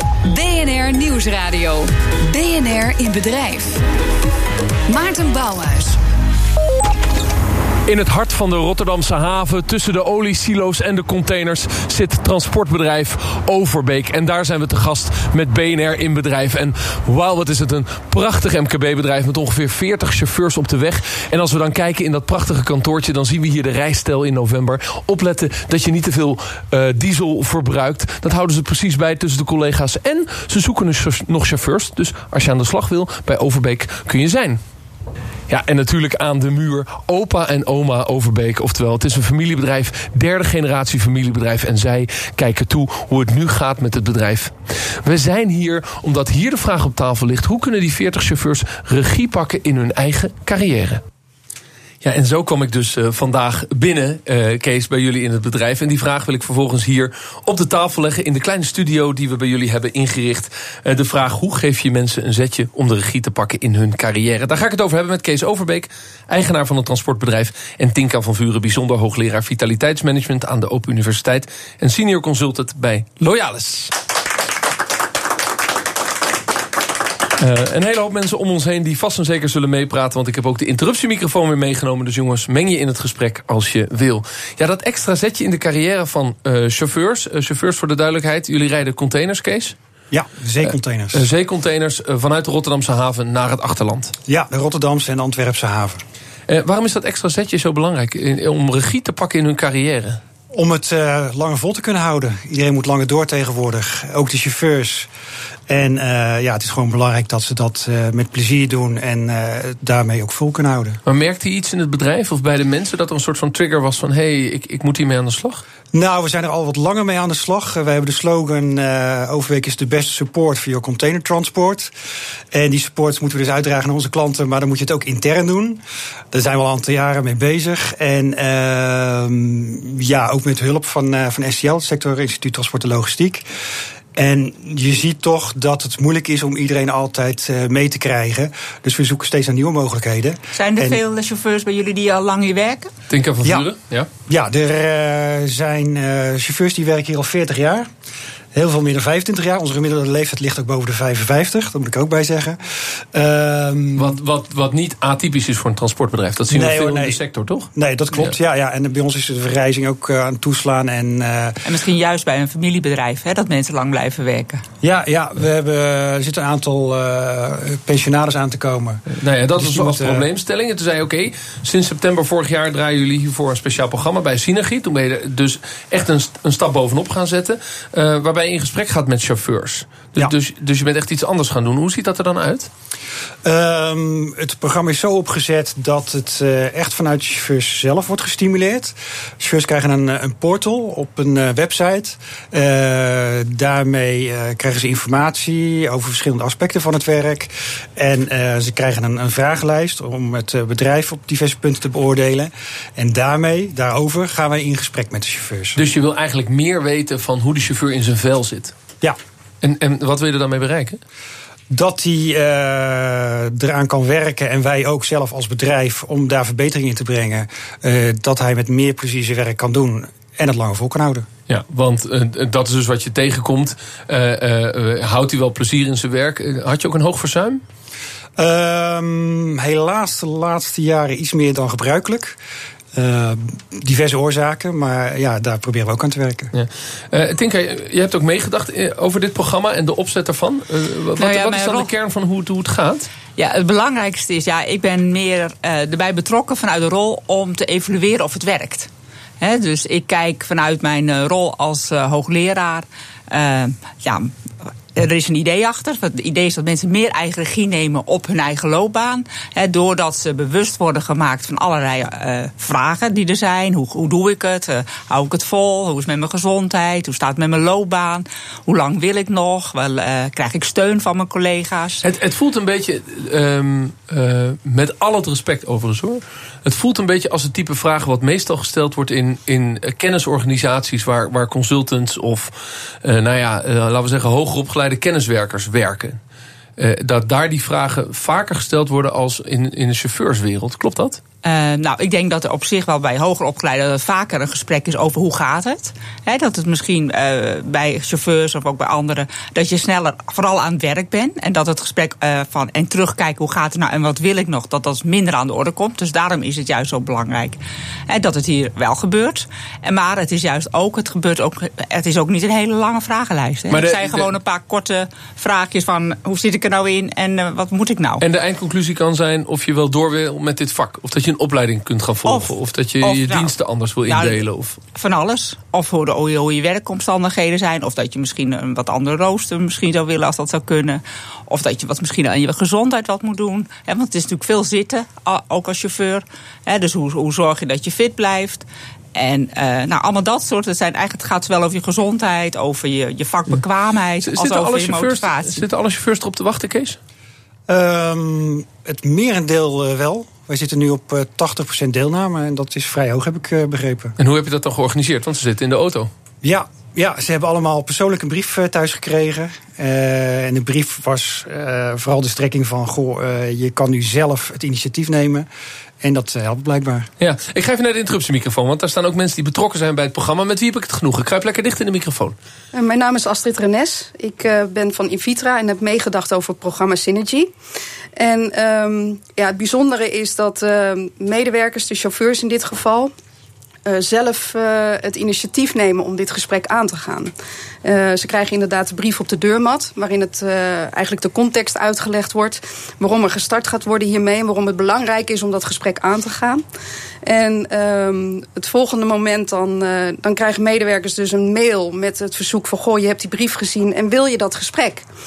BNR Nieuwsradio. BNR in Bedrijf. Maarten Bouwhuis. In het hart van de Rotterdamse haven, tussen de oliesilo's en de containers, zit transportbedrijf Overbeek. En daar zijn we te gast met BNR in bedrijf. En wauw, wat is het een prachtig MKB-bedrijf met ongeveer 40 chauffeurs op de weg. En als we dan kijken in dat prachtige kantoortje, dan zien we hier de rijstijl in november. Opletten dat je niet te veel uh, diesel verbruikt. Dat houden ze precies bij tussen de collega's. En ze zoeken dus nog chauffeurs. Dus als je aan de slag wil, bij Overbeek kun je zijn. Ja, en natuurlijk aan de muur opa en oma Overbeek. Oftewel, het is een familiebedrijf, derde generatie familiebedrijf. En zij kijken toe hoe het nu gaat met het bedrijf. We zijn hier omdat hier de vraag op tafel ligt... hoe kunnen die 40 chauffeurs regie pakken in hun eigen carrière? Ja, en zo kwam ik dus uh, vandaag binnen, uh, Kees, bij jullie in het bedrijf. En die vraag wil ik vervolgens hier op de tafel leggen in de kleine studio die we bij jullie hebben ingericht. Uh, de vraag: hoe geef je mensen een zetje om de regie te pakken in hun carrière? Daar ga ik het over hebben met Kees Overbeek, eigenaar van het transportbedrijf. En Tinka van Vuren, bijzonder hoogleraar vitaliteitsmanagement aan de Open Universiteit. En senior consultant bij Loyalis. Uh, een hele hoop mensen om ons heen die vast en zeker zullen meepraten. Want ik heb ook de interruptiemicrofoon weer meegenomen. Dus jongens, meng je in het gesprek als je wil. Ja, dat extra zetje in de carrière van uh, chauffeurs. Uh, chauffeurs voor de duidelijkheid. Jullie rijden containers, Kees? Ja, zeecontainers. zeecontainers vanuit de Rotterdamse haven naar het achterland. Ja, de Rotterdamse en de Antwerpse haven. waarom is dat extra zetje zo belangrijk? In, om regie te pakken in hun carrière? Om het langer vol te kunnen houden. Iedereen moet langer door tegenwoordig. Ook de chauffeurs. En uh, ja, het is gewoon belangrijk dat ze dat uh, met plezier doen en uh, daarmee ook vol kunnen houden. Maar merkte je iets in het bedrijf of bij de mensen dat er een soort van trigger was van hé, hey, ik, ik moet hiermee aan de slag? Nou, we zijn er al wat langer mee aan de slag. We hebben de slogan Overweek is de beste support voor je containertransport. En die support moeten we dus uitdragen naar onze klanten, maar dan moet je het ook intern doen. Daar zijn we al een aantal jaren mee bezig. En ehm, ja, ook met hulp van, van STL, het Sector Instituut Transport en Logistiek. En je ziet toch dat het moeilijk is om iedereen altijd uh, mee te krijgen. Dus we zoeken steeds naar nieuwe mogelijkheden. Zijn er en veel chauffeurs bij jullie die al lang hier werken? Tinker van Vuren, ja. Ja, ja er uh, zijn uh, chauffeurs die werken hier al 40 jaar. Heel veel meer dan 25 jaar. Onze gemiddelde leeftijd ligt ook boven de 55. Dat moet ik ook bij zeggen. Um, wat, wat, wat niet atypisch is voor een transportbedrijf. Dat zien we nee, veel nee. in de sector, toch? Nee, dat klopt. Ja. Ja, ja. En bij ons is de verrijzing ook uh, aan het toeslaan. En, uh, en misschien juist bij een familiebedrijf, hè, dat mensen lang blijven werken. Ja, ja we hebben, er zitten een aantal uh, pensionades aan te komen. Nou ja, dat dus was probleemstelling. En toen zei je, oké, okay, sinds september vorig jaar draaien jullie hiervoor een speciaal programma bij Synergie. Toen ben je dus echt een, een stap bovenop gaan zetten. waarbij je in gesprek gaat met chauffeurs. Dus, ja. dus, dus je bent echt iets anders gaan doen. Hoe ziet dat er dan uit? Um, het programma is zo opgezet dat het uh, echt vanuit de chauffeurs zelf wordt gestimuleerd. Chauffeurs krijgen een, een portal op een uh, website. Uh, daarmee krijgen ze informatie over verschillende aspecten van het werk. En ze krijgen een, een vragenlijst om het bedrijf op diverse punten te beoordelen. En daarmee, daarover, gaan wij in gesprek met de chauffeurs. Dus je wil eigenlijk meer weten van hoe de chauffeur in zijn vel zit? Ja. En, en wat wil je er dan mee bereiken? Dat hij uh, eraan kan werken en wij ook zelf als bedrijf om daar verbetering in te brengen, uh, dat hij met meer zijn werk kan doen en het langer vol kan houden. Ja, want uh, dat is dus wat je tegenkomt. houdt hij wel plezier in zijn werk? Had je ook een hoog verzuim? Um, helaas de laatste jaren iets meer dan gebruikelijk. Uh, diverse oorzaken, maar ja, daar proberen we ook aan te werken. Ja. Uh, Tinka, je hebt ook meegedacht over dit programma en de opzet ervan. Uh, wat, nou ja, wat is dan rol... de kern van hoe het, hoe het gaat? Ja, het belangrijkste is, ja, ik ben meer erbij betrokken vanuit de rol om te evalueren of het werkt. He, dus ik kijk vanuit mijn rol als hoogleraar. ja, er is een idee achter. Het idee is dat mensen meer eigen regie nemen op hun eigen loopbaan. Doordat ze bewust worden gemaakt van allerlei uh, vragen die er zijn. Hoe, hoe doe ik het? Uh, hou ik het vol? Hoe is het met mijn gezondheid? Hoe staat het met mijn loopbaan? Hoe lang wil ik nog? Wel, krijg ik steun van mijn collega's? Het, het voelt een beetje, um, met al het respect overigens hoor. Het voelt een beetje als het type vraag wat meestal gesteld wordt in, in kennisorganisaties waar, waar consultants of, nou ja, laten we zeggen, hoger opgeleide kenniswerkers werken. Dat daar die vragen vaker gesteld worden als in, in de chauffeurswereld. Klopt dat? Uh, nou, ik denk dat er op zich wel bij hoger opgeleiden vaker een gesprek is over hoe gaat het. He, dat het misschien uh, bij chauffeurs of ook bij anderen, dat je sneller vooral aan het werk bent. En dat het gesprek uh, van en terugkijken hoe gaat het nou en wat wil ik nog, dat dat minder aan de orde komt. Dus daarom is het juist zo belangrijk he, dat het hier wel gebeurt. En maar het is juist ook, het gebeurt ook, het is ook niet een hele lange vragenlijst. He. Maar het zijn gewoon een paar korte vraagjes van hoe zit ik er nou in en wat moet ik nou? En de eindconclusie kan zijn of je wel door wil met dit vak. Of dat je een opleiding kunt gaan volgen. Of, of dat je of, je nou, diensten anders wil nou, indelen. Of... Van alles. Of hoe, de, hoe je werkomstandigheden zijn. Of dat je misschien een wat andere rooster misschien zou willen als dat zou kunnen. Of dat je wat misschien aan je gezondheid wat moet doen. want het is natuurlijk veel zitten, ook als chauffeur. dus hoe, hoe zorg je dat je fit blijft? En uh, nou, allemaal dat soort. Het, zijn eigenlijk, het gaat zowel over je gezondheid, over je, je vakbekwaamheid. Ja. Als over je motivatie. Zitten alle chauffeurs erop te wachten, Kees? Um, het merendeel uh, wel. Wij zitten nu op uh, 80% deelname en dat is vrij hoog, heb ik uh, begrepen. En hoe heb je dat dan georganiseerd? Want ze zitten in de auto. Ja, ja, ze hebben allemaal persoonlijk een brief uh, thuis gekregen. Uh, en de brief was uh, vooral de strekking van: goh, je kan nu zelf het initiatief nemen. En dat helpt blijkbaar. Ja, ik ga even naar de interruptiemicrofoon, want daar staan ook mensen die betrokken zijn bij het programma. Met wie heb ik het genoeg? Ik kruip lekker dicht in de microfoon. mijn naam is Astrid Renes. Ik ben van Invitra en heb meegedacht over het programma Synergy. En um, ja, het bijzondere is dat uh, medewerkers, de chauffeurs in dit geval, uh, zelf uh, het initiatief nemen om dit gesprek aan te gaan. Uh, ze krijgen inderdaad een brief op de deurmat, waarin het eigenlijk de context uitgelegd wordt. Waarom er gestart gaat worden hiermee en waarom het belangrijk is om dat gesprek aan te gaan. En um, het volgende moment dan, dan krijgen medewerkers dus een mail met het verzoek van: Goh, je hebt die brief gezien en wil je dat gesprek?